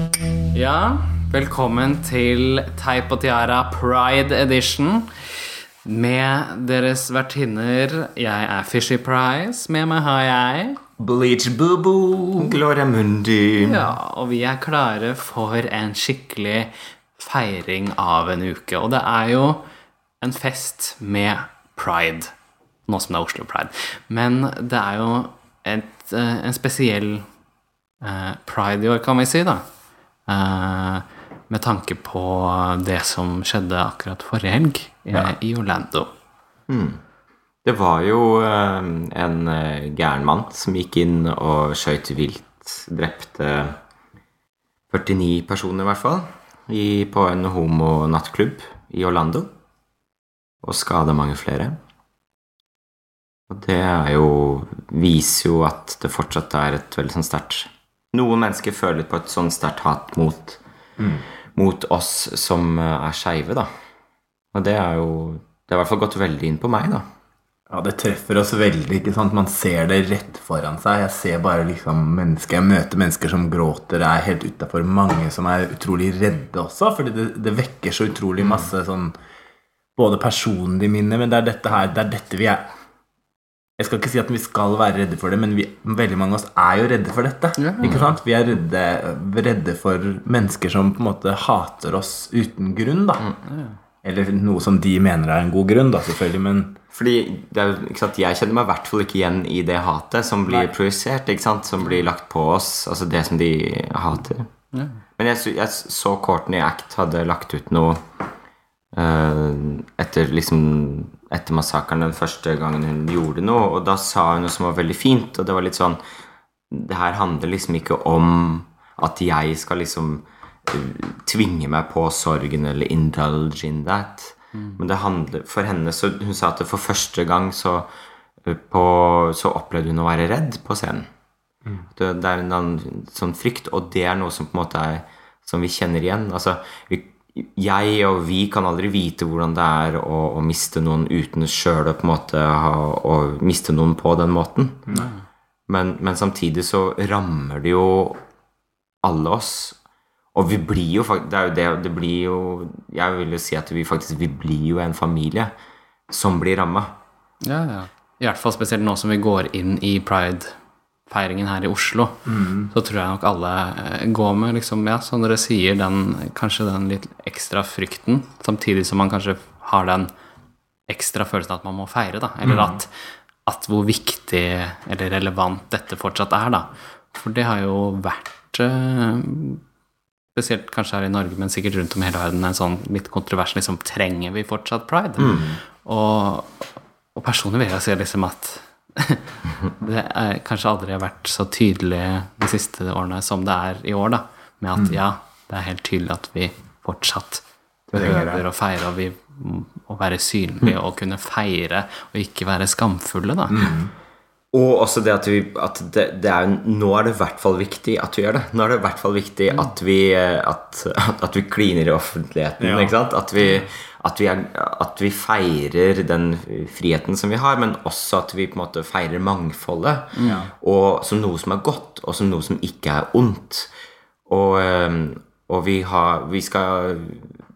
Ja, velkommen til Teip og Tiara Pride Edition. Med deres vertinner. Jeg er Fishy Price. Med meg har jeg Bleach Boo-Boo, Gloria Mundi. Ja, og vi er klare for en skikkelig feiring av en uke. Og det er jo en fest med pride. Nå som det er Oslo Pride. Men det er jo et, eh, en spesiell eh, pride i år, kan vi si, da. Eh, med tanke på det som skjedde akkurat forrige helg eh, i Orlando. Det var jo eh, en eh, gæren mann som gikk inn og skøyt vilt. Drepte 49 personer, i hvert fall, i, på en homonattklubb i Orlando. Og skada mange flere. Og det er jo viser jo at det fortsatt er et veldig sånn sterkt Noen mennesker føler på et sånn sterkt hat mot, mot oss som eh, er skeive, da. Og det er jo Det har i hvert fall gått veldig inn på meg, da. Ja, det treffer oss veldig. ikke sant? Man ser det rett foran seg. Jeg ser bare liksom mennesker. Jeg møter mennesker som gråter, er helt utafor. Mange som er utrolig redde også, fordi det, det vekker så utrolig masse sånn Både personlige minner, men det er dette her, det er dette vi er Jeg skal ikke si at vi skal være redde for det, men vi, veldig mange av oss er jo redde for dette. ikke sant? Vi er redde, redde for mennesker som på en måte hater oss uten grunn, da. Eller noe som de mener er en god grunn, da, selvfølgelig, men Fordi det er, jo- ikke sant? Jeg kjenner meg i hvert fall ikke igjen i det hatet som blir projisert, ikke sant? som blir lagt på oss. Altså det som de hater. Men jeg, sy- jeg så Courtney Act hadde lagt ut noe eh, etter, liksom, etter massakren den første gangen hun gjorde noe, og da sa hun noe som var veldig fint, og det var litt sånn Det her handler liksom ikke om at jeg skal liksom tvinge meg på sorgen eller indulge in that. Men det handler For henne så Hun sa at for første gang så eh, på, så opplevde hun å være redd på scenen. Det, det er en annen sånn frykt, og det er noe som på en måte er Som vi kjenner igjen. Altså, vi, jeg og vi kan aldri vite hvordan det er å, å miste noen uten sjøl å på en måte ha, å miste noen på den måten. Men, men samtidig så rammer det jo alle oss. Og vi blir jo faktisk det, er jo det, det blir jo Jeg vil jo si at vi faktisk Vi blir jo en familie som blir ramma. Ja, ja. I hvert fall spesielt nå som vi går inn i Pride-feiringen her i Oslo, så tror jeg nok alle eh, går med, liksom, ja, som dere sier, den, kanskje den litt ekstra frykten, samtidig som man kanskje har den ekstra følelsen at man må feire, da, eller at, at hvor viktig eller relevant dette fortsatt er, da. For det har jo vært eh, spesielt kanskje her i Norge, men sikkert rundt om hele verden, en sånn litt kontrovers liksom, trenger vi fortsatt pride? Og, og personlig vil jeg si liksom at det er kanskje aldri har vært så tydelig de siste årene som det er i år, da, med at ja, det er helt tydelig at vi fortsatt behøver å feire, og vi å være synlige og kunne feire og ikke være skamfulle, da. Og også det at, vi, at det, det er, jo- nå er det i hvert fall viktig at vi gjør det. Nå er det i hvert fall viktig at, vi, eh, at, at vi kliner i offentligheten. Ja. Ikke sant? At, vi, at, vi er, at vi feirer den friheten som vi har, men også at vi på en måte feirer mangfoldet. Og som noe som er godt, og som noe som ikke er ondt. Og, eh, og vi, har, vi skal